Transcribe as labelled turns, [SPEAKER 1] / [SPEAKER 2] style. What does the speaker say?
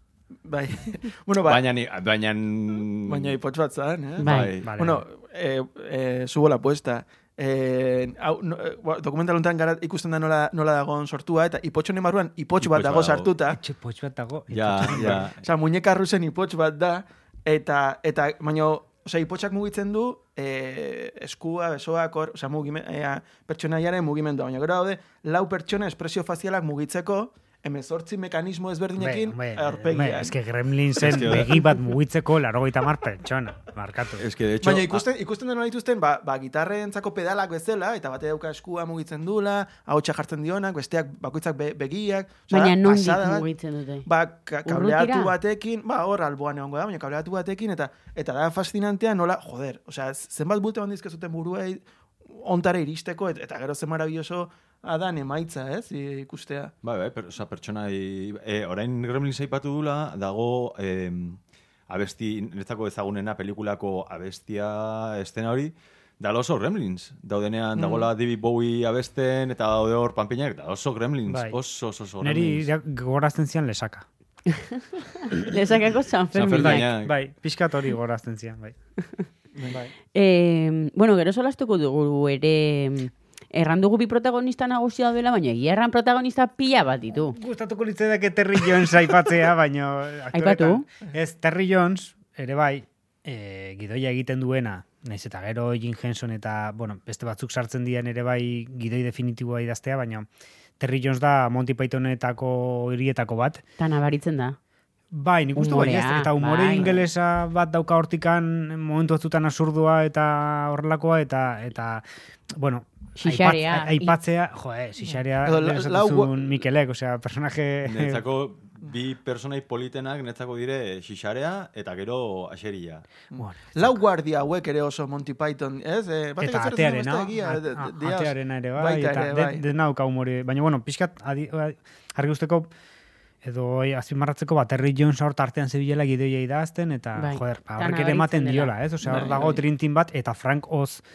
[SPEAKER 1] Bai, bueno, ba,
[SPEAKER 2] Baina,
[SPEAKER 1] baina,
[SPEAKER 2] ni- baina...
[SPEAKER 1] baina ipotx bat zan, eh?
[SPEAKER 3] Bai.
[SPEAKER 4] Vale.
[SPEAKER 1] Bueno, eh, eh, subo la apuesta. Eh, hau, no, eh, ba, dokumental honetan gara ikusten da nola, nola dagoen sortua, eta ipotxonen barruan ipotx
[SPEAKER 2] Ipotx
[SPEAKER 1] bat
[SPEAKER 2] bat
[SPEAKER 1] dago
[SPEAKER 2] dago.
[SPEAKER 1] sartuta.
[SPEAKER 4] Etxe potx bat dago.
[SPEAKER 2] Ja, ja.
[SPEAKER 1] Osea, muñeka rusen ipotx bat da, eta, eta baino, osea, ipotxak mugitzen du, eh, eskua, besoak, hor, osea, mugime, ea, pertsonaiaren mugimendua. Baina gero daude, lau pertsona espresio fazialak mugitzeko, emezortzi mekanismo ezberdinekin,
[SPEAKER 4] Hombre, hombre, hombre,
[SPEAKER 1] aurpegian.
[SPEAKER 4] Es que Gremlinsen
[SPEAKER 2] que-
[SPEAKER 4] begi bat mugitzeko larogeita mar pertsona, markatu.
[SPEAKER 2] Es que, de hecho... ah,
[SPEAKER 3] ah,
[SPEAKER 1] Baina ikusten, ikusten dena dituzten, ba, ba, gitarrentzako pedalak bezala, eta bate dauka eskua mugitzen dula, ahotsa jartzen dionak, besteak bakoitzak be, begiak. osea,
[SPEAKER 3] Baina
[SPEAKER 1] da,
[SPEAKER 3] nondik
[SPEAKER 1] Ba, pasada bat.
[SPEAKER 3] mugitzen dute.
[SPEAKER 1] Ba, ka kableatu
[SPEAKER 3] Urrutira?
[SPEAKER 1] batekin, ba, hor alboan egongo da, baina kableatu batekin, eta eta da fascinantea nola, joder, osea, zenbat bulte handi dizkezuten buruei ontara iristeko, eta, eta gero zen maravilloso adan emaitza, ez, i- ikustea.
[SPEAKER 2] Bai, bai, per, oza, pertsona... E, orain Gremlins aipatu dula, dago... em, abesti, niretzako ezagunena pelikulako abestia estena hori, da oso Gremlins.
[SPEAKER 1] Mm.
[SPEAKER 2] Daudenean, dagola David Bowie abesten, eta daude hor panpinak, da oso Gremlins,
[SPEAKER 4] Bai.
[SPEAKER 2] oso, oso, oso
[SPEAKER 4] Neri
[SPEAKER 2] Gremlins.
[SPEAKER 4] ja, gorazten zian lesaka.
[SPEAKER 3] Lezakako San
[SPEAKER 2] San eh.
[SPEAKER 3] Ferminak.
[SPEAKER 2] Ferminak.
[SPEAKER 4] Bai, pixkat hori gorazten zian, bai.
[SPEAKER 1] Bai.
[SPEAKER 3] Eh, bueno, gero solastuko dugu ere... Erran dugu bi protagonista nagusia dela, baina egia erran protagonista pila bat ditu.
[SPEAKER 4] Gustatuko litzedak Terry Jones aipatzea, baino... aktoretan- Ez, Terry Jones, ere bai, e, gidoia egiten duena, naiz eta gero Jim Henson eta, bueno, beste batzuk sartzen dian ere bai gidoi definitiboa idaztea, baina Terry Jones da Monty Pythonetako hirietako bat,
[SPEAKER 3] Eta nabaritzen da.
[SPEAKER 4] Bai, nik uste bai, ez.
[SPEAKER 3] Umorea,
[SPEAKER 4] Eta umore
[SPEAKER 3] bai.
[SPEAKER 4] ingelesa bat dauka hortikan momentu batzutan asurdua eta horrelakoa, eta, eta bueno,
[SPEAKER 3] Xixarea.
[SPEAKER 4] aipat- aipatzea, jo, eh, xixarea,
[SPEAKER 1] Edo
[SPEAKER 4] lehen
[SPEAKER 1] la-
[SPEAKER 4] esaten
[SPEAKER 1] lau-
[SPEAKER 4] zuen Mikelek, osea, personaje...
[SPEAKER 2] Netzako bi personai politenak netzako dire xixarea eta gero axeria.
[SPEAKER 4] Bueno,
[SPEAKER 1] Lau guardia hauek ere oso Monty Python, ez? Eh, batek
[SPEAKER 4] eta
[SPEAKER 1] ez zertzen
[SPEAKER 4] atearena,
[SPEAKER 1] beste egia, eh,
[SPEAKER 4] a-
[SPEAKER 1] de-
[SPEAKER 4] a-
[SPEAKER 1] de- de-
[SPEAKER 4] atearena ere bai,
[SPEAKER 1] baita
[SPEAKER 4] eta
[SPEAKER 1] ere,
[SPEAKER 4] de,
[SPEAKER 1] bai.
[SPEAKER 4] dena dauka umore, baina bueno, pixkat adi, adi- argi usteko edo eh, azpimarratzeko bat Terry Jones hor tartean zebilela gidoia idazten eta
[SPEAKER 3] Bai.
[SPEAKER 4] joder, ba,
[SPEAKER 3] Eta
[SPEAKER 4] horrek ere
[SPEAKER 3] nabaritzen
[SPEAKER 4] ematen
[SPEAKER 3] dela.
[SPEAKER 4] diola, ez? Osea, hor
[SPEAKER 1] Bai,
[SPEAKER 4] dago
[SPEAKER 1] bai.
[SPEAKER 4] trintin bat eta Frank Oz